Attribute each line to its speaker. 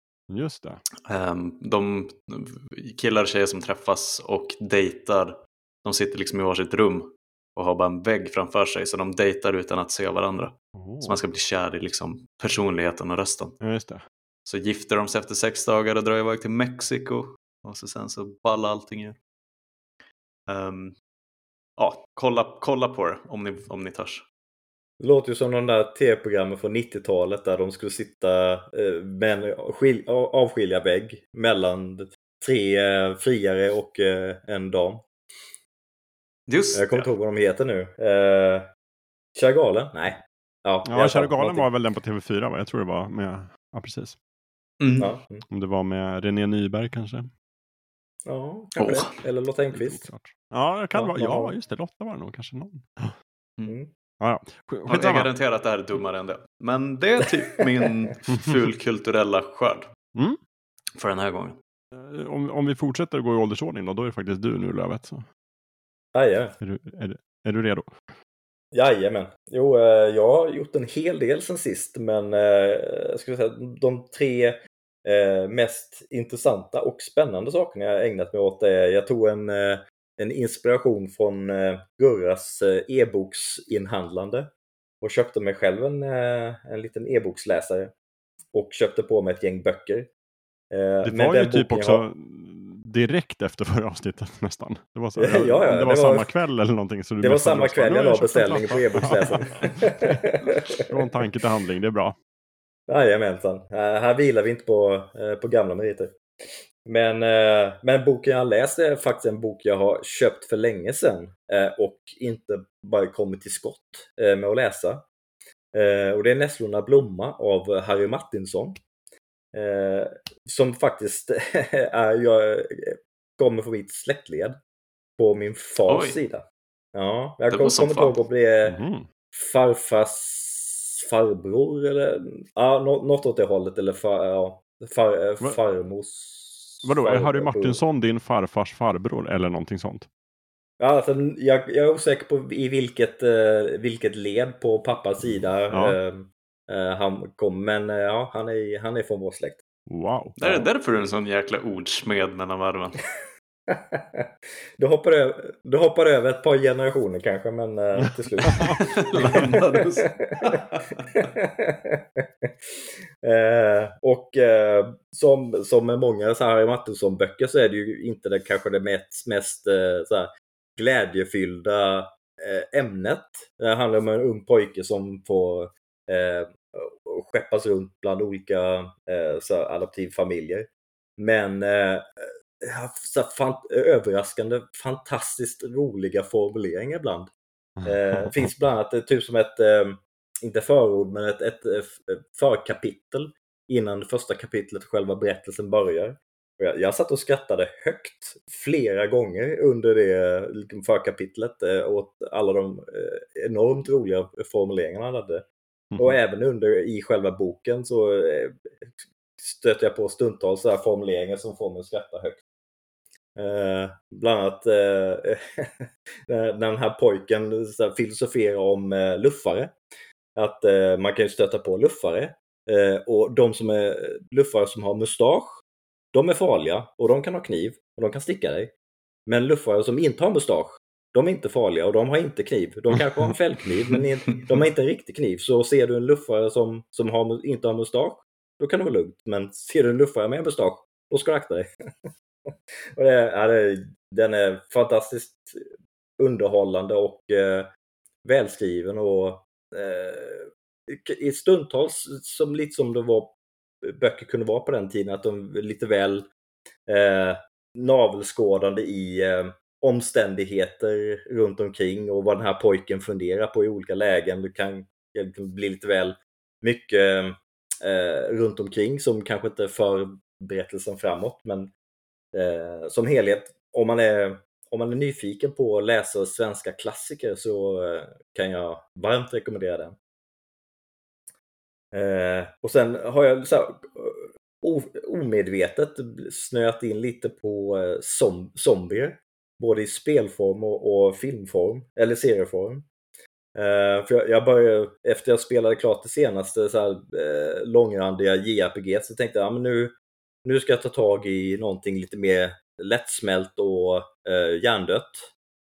Speaker 1: Just det.
Speaker 2: Ehm, de killar och tjejer som träffas och dejtar, de sitter liksom i varsitt rum och har bara en vägg framför sig så de dejtar utan att se varandra.
Speaker 1: Oh.
Speaker 2: Så man ska bli kär i liksom personligheten och rösten.
Speaker 1: Ja, just det.
Speaker 2: Så gifter de sig efter sex dagar och drar iväg till Mexiko och så sen så ballar allting ur. Ehm, ja, kolla, kolla på det om ni, om ni törs.
Speaker 3: Det låter ju som de där tv-programmen från 90-talet där de skulle sitta eh, med en skil- avskilja vägg mellan tre eh, friare och eh, en dam.
Speaker 2: Just
Speaker 3: Jag kommer inte ihåg vad de heter nu. Eh, Chagalen? Nej. Ja,
Speaker 1: Ja, Kära Galen var väl den på TV4 va? Jag tror det var med, ja precis.
Speaker 2: Mm.
Speaker 3: Ja, mm.
Speaker 1: Om det var med René Nyberg kanske?
Speaker 3: ja kanske
Speaker 2: Åh.
Speaker 3: det. Eller Lotta Engqvist.
Speaker 1: Ja, det kan
Speaker 3: Ja,
Speaker 1: vara. Ja, just det. Lotta var det nog kanske någon.
Speaker 3: Mm.
Speaker 1: Ja, ja. Sk-
Speaker 2: Ja, Jag garanterar att det här är dummare än det. Men det är typ min fulkulturella skörd.
Speaker 1: Mm.
Speaker 2: För den här gången.
Speaker 1: Eh, Om, om vi fortsätter gå i åldersordning då, då är det faktiskt du nu Lövet. Så.
Speaker 3: Jajamän.
Speaker 1: Är, du, är, du, är du redo?
Speaker 3: Jajamän. Jo, eh, jag har gjort en hel del sen sist, men eh, jag skulle säga de tre eh, mest intressanta och spännande sakerna jag ägnat mig åt är, jag tog en, en inspiration från Gurras e-boksinhandlande och köpte mig själv en, en liten e-boksläsare och köpte på mig ett gäng böcker.
Speaker 1: Det var ju typ också
Speaker 3: jag
Speaker 1: direkt efter förra avsnittet nästan. Det var, så,
Speaker 3: Ja, ja,
Speaker 1: det var,
Speaker 3: det var-
Speaker 1: samma kväll eller någonting. Så du
Speaker 3: Det var samma
Speaker 1: bara,
Speaker 3: kväll
Speaker 1: "Nu
Speaker 3: jag la beställningen på
Speaker 1: klappa."
Speaker 3: e-boksläsaren.
Speaker 1: Från tanke till handling, det är bra.
Speaker 3: Jajamensan. Uh, här vilar vi inte på, eh, på gamla meriter. Men, eh, men boken jag läst är faktiskt en bok jag har köpt för länge sedan eh, och inte bara kommit till skott eh, med att läsa. Eh, och det är Nässlorna blomma av Harry Martinsson. Eh, som faktiskt är, jag, kommer från mitt släktled på min fars
Speaker 2: Oj.
Speaker 3: sida. Ja, jag
Speaker 2: Det
Speaker 3: kom, kommer inte ihåg om det är
Speaker 1: Mhm.
Speaker 3: farfars farbror eller ja, nå- något åt det hållet eller far, ja, far, eh, farmors
Speaker 1: Vadå, är Harry. Martinsson din farfars farbror eller någonting sånt?
Speaker 3: Ja, alltså, jag, jag är osäker på i vilket, eh, vilket led på pappas sida
Speaker 1: Ja.
Speaker 3: eh, han kom, men eh, ja, han är, han är från vår släkt.
Speaker 1: Wow.
Speaker 2: Det är därför du är en sån jäkla ordsmed mellan varven.
Speaker 3: du, hoppar över, du hoppar över ett par generationer kanske, men eh, till slut.
Speaker 2: Landades.
Speaker 3: eh, och eh, som, som med många så här Harry Martinsson-böcker så är det ju inte det, kanske det mest, mest eh, så här, glädjefyllda eh, ämnet. Det handlar om en ung pojke som får eh, skeppas runt bland olika eh, så adoptivfamiljer. Men eh, så här, fan, överraskande, fantastiskt roliga formuleringar ibland. Eh, finns bland annat eh, typ som ett, eh, inte förord, men ett, ett, eh, förkapitel innan det första kapitlet själva berättelsen börjar. Och Jag, jag satt och skrattade högt flera gånger under det liksom, förkapitlet eh, åt alla de eh, enormt roliga formuleringarna han hade. Och även under i själva boken så eh, stöter jag på stundtals så här formuleringar som får mig att skratta högt. Eh, bland annat eh, den här pojken så här, filosoferar om eh, luffare. Att eh, man kan ju stöta på luffare. Eh, och de som är luffare som har mustasch, de är farliga och de kan ha kniv och de kan sticka dig. Men luffare som inte har mustasch, de är inte farliga och de har inte kniv. De kanske har en fällkniv men de har inte en riktig kniv. Så ser du en luffare som, som har, inte har mustasch, då kan det vara lugnt. Men ser du en luffare med mustasch, då ska du akta dig. och det, ja, det, den är fantastiskt underhållande och eh, välskriven och eh, i stundtals som lite som det var böcker kunde vara på den tiden, att de lite väl eh, navelskådande i eh, omständigheter runt omkring och vad den här pojken funderar på i olika lägen. Det kan, bli lite väl mycket eh, runt omkring som kanske inte för berättelsen framåt. Men eh, som helhet, om man, är, om man är nyfiken på att läsa svenska klassiker så eh, kan jag varmt rekommendera den. Eh, och sen har jag så här, eh, omedvetet snöat in lite på eh, zombier. Både i spelform och, och filmform, eller serieform. Uh, för jag, jag började, efter jag spelade klart det senaste så här, uh, långrandiga JRPG så tänkte jag, ja, men nu, nu ska jag ta tag i någonting lite mer lättsmält och uh, hjärndött.